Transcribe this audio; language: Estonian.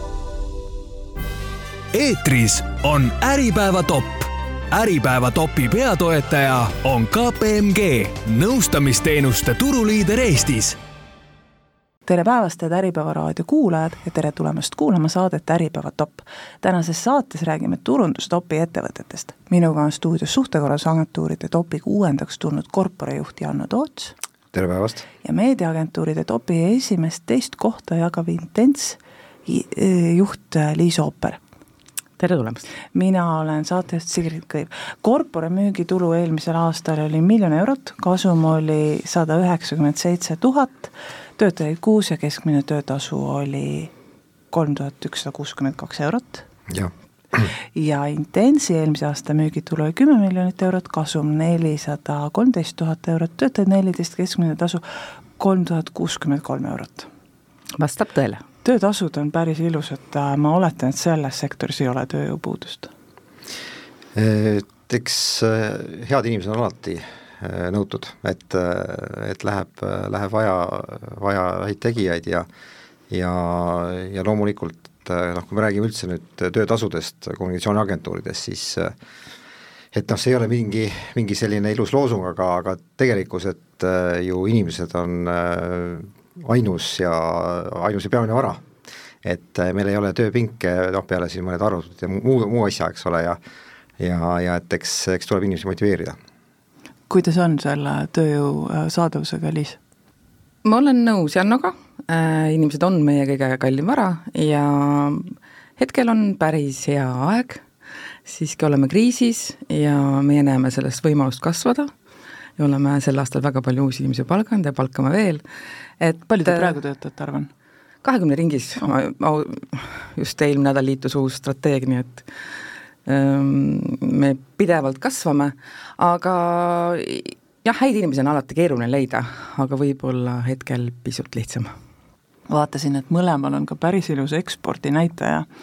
eetris on Äripäeva top. Äripäeva topi peatoetaja on KPMG, nõustamisteenuste turuliider Eestis tere päevast, head Äripäeva raadio kuulajad ja tere tulemast kuulama saadet Äripäeva top. tänases saates räägime turundustopi ettevõtetest. minuga on stuudios suhtekorraldusagentuuride topiga uuendaks tulnud korporajuht Janno Toots. Tere päevast! ja meediaagentuuride topi esimest, teist kohta jagav Intents juht Liis Ooper tere tulemast! mina olen saatejuht Sigrid Kõiv. Corpora müügitulu eelmisel aastal oli miljon eurot, kasum oli sada üheksakümmend seitse tuhat, töötajaid kuus ja keskmine töötasu oli kolm tuhat ükssada kuuskümmend kaks eurot. jah ja Intensi eelmise aasta müügitulu oli kümme miljonit eurot, kasum nelisada kolmteist tuhat eurot, töötajaid neliteist, keskmine tasu kolm tuhat kuuskümmend kolm eurot. vastab tõele. töötasud on päris ilusad, ma oletan, et selles sektoris ei ole tööjõupuudust. eks äh, head inimesed on alati äh, nõutud, et, äh, et läheb, läheb vaja, vaja häid tegijaid ja ja, ja loomulikult noh, kui me räägime üldse nüüd töötasudest kommunikatsiooniagentuurides, siis et noh, see ei ole mingi, mingi selline ilus loosung, aga, aga tegelikkus, et ju inimesed on ainus ja, ainus ja peamine vara. et meil ei ole tööpinke, noh peale siis mõned arvutud ja muu, muu asja, eks ole, ja ja, ja et eks, eks tuleb inimesi motiveerida. kuidas on selle tööjõu äh, saadavusega, Liis? ma olen nõus Jannoga äh,, inimesed on meie kõige kallim vara ja hetkel on päris hea aeg, siiski oleme kriisis ja meie näeme sellest võimalust kasvada ja oleme sel aastal väga palju uusi inimesi palganud ja palkame veel, et palju te praegu töötate, arvan? kahekümne ringis oh., just eelmine nädal liitus uus strateegia, nii et me pidevalt kasvame, aga jah, häid inimesi on alati keeruline leida, aga võib-olla hetkel pisut lihtsam. Vaatasin, et mõlemal on ka päris ilus ekspordinäitaja,